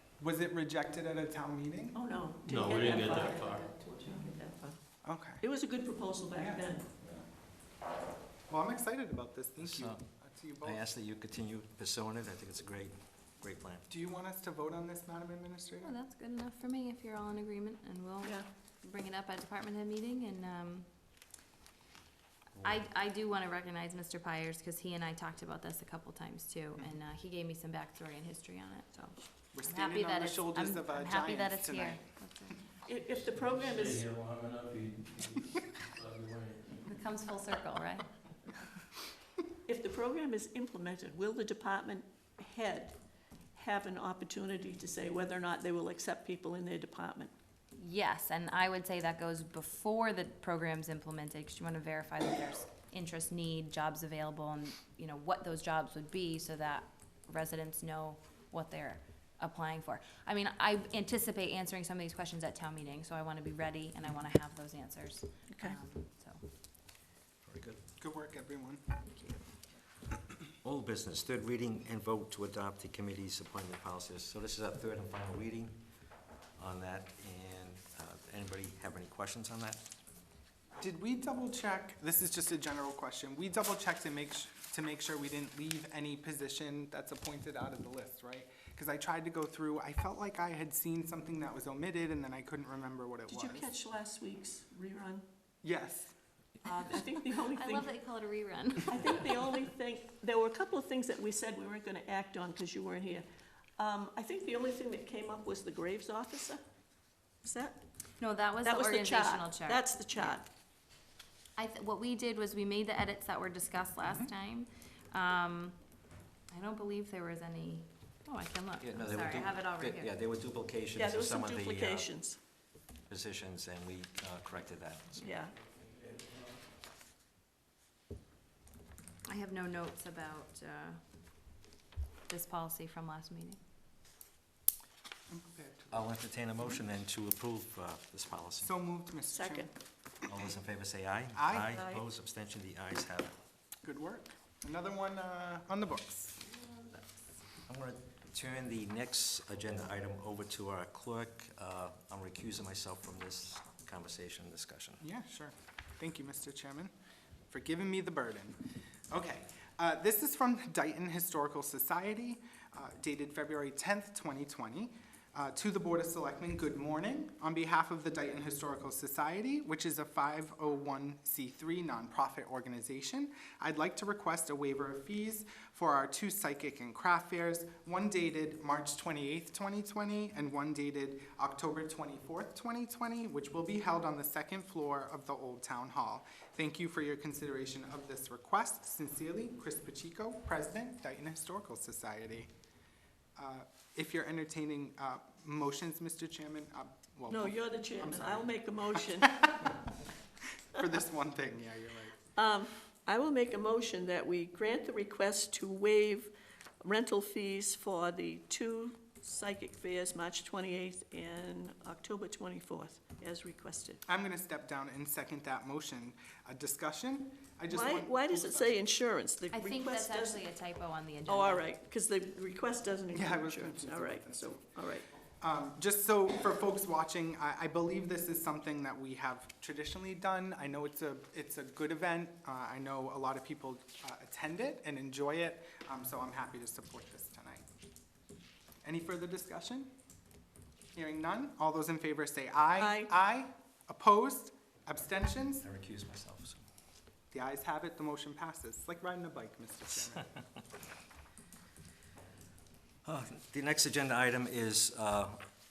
Was it rejected at a town meeting? Oh, no. No, we didn't get that far. Didn't get that far. Okay. It was a good proposal back Yeah. then. Well, I'm excited about this, thank you. So, Uh, To you both. I ask that you continue pursuing it. I think it's a great, great plan. Do you want us to vote on this, Madam Administrator? Well, that's good enough for me, if you're all in agreement, and we'll Yeah. bring it up at department head meeting, and, um, I, I do wanna recognize Mr. Pyers, cause he and I talked about this a couple times too, and, uh, he gave me some backstory and history on it, so. We're I'm happy that standing on the it's- shoulders I'm- of our I'm happy that giants it's here. tonight. That's it. If, if the program Stay is, here long enough, you, you, I'll be waiting. It comes full circle, right? if the program is implemented, will the department head have an opportunity to say whether or not they will accept people in their department? Yes, and I would say that goes before the program's implemented, because you want to verify that there's interest, need, jobs available, and, you know, what those jobs would be, so that residents know what they're applying for. I mean, I anticipate answering some of these questions at town meeting, so I want to be ready, and I want to have those answers. Um, So, Very good. Good work, everyone. Old business, third reading and vote to adopt the committee's appointment policies. So this is our third and final reading on that, and uh, anybody have any questions on that? Did we double check, this is just a general question, we double checked to make, s- to make sure we didn't leave any position that's appointed out of the list, right? Because I tried to go through, I felt like I had seen something that was omitted and then I couldn't remember what it Did was. you catch last week's rerun? Yes, Uh, I think the only I thing, love that you call it a rerun. I think the only thing, there were a couple of things that we said we weren't gonna act on because you weren't here. Um, I think the only thing that came up was the Graves officer. Is that? No, that was the That was the organizational chart. chart. That's the chart. I, th- what we did was we made the edits that were discussed last Mm-hmm. time. Um, I don't believe there was any, oh, I can look, Yeah, no, I'm they were sorry, I du- have it all right they- here. Yeah, there were Yeah, duplications there of was some some of the uh, duplications, positions, and we uh, corrected that. So yeah. I have no notes about, uh, this policy from last meeting. I'm prepared to. I'll entertain a motion then to approve uh, this policy. So moved, Mr. Chairman. Second. All those in favor say aye. Aye. Aye. Opposed, abstention, the ayes have it. Good work. Another one, uh, on the books. I'm going to turn the next agenda item over to our clerk. Uh, I'm recusing myself from this conversation, discussion. Yeah, sure. Thank you, Mr. Chairman, for giving me the burden. Okay, uh, this is from the Dayton Historical Society uh, dated February 10th, 2020. Uh, To the Board of Selectmen, good morning. On behalf of the Dayton Historical Society, which is a 501c3 nonprofit organization, I'd like to request a waiver of fees for our two psychic and craft fairs, one dated March 28th, 2020, and one dated October 24th, 2020, which will be held on the second floor of the Old Town Hall. Thank you for your consideration of this request. Sincerely, Chris Pacheco, President, Dayton Historical Society. Uh, If you're entertaining uh, motions, Mr. Chairman, uh, well, No, you're the chairman. sorry. I'll make a motion. for this one thing, yeah, you're right. Um, I will make a motion that we grant the request to waive rental fees for the two psychic fairs, March 28th and October 24th, as requested. I'm going to step down and second that motion. A discussion? I just Why, want- why does it say insurance? The I think that's request doesn't- actually a typo on the agenda. Oh, all right, because the request doesn't Yeah, I include was insurance. confused All about right, that, so, too. all right. Um, just so for folks watching, I, I believe this is something that we have traditionally done. I know it's a, it's a good event. Uh, I know a lot of people, uh, attend it and enjoy it, um, so I'm happy to support this tonight. Any further discussion? Hearing none, all those in favor say aye. Aye. Aye. Opposed? Abstentions? I recuse myself, so. The ayes have it, the motion passes. It's like riding a bike, Mr. Chairman. Uh, The next agenda item is, uh,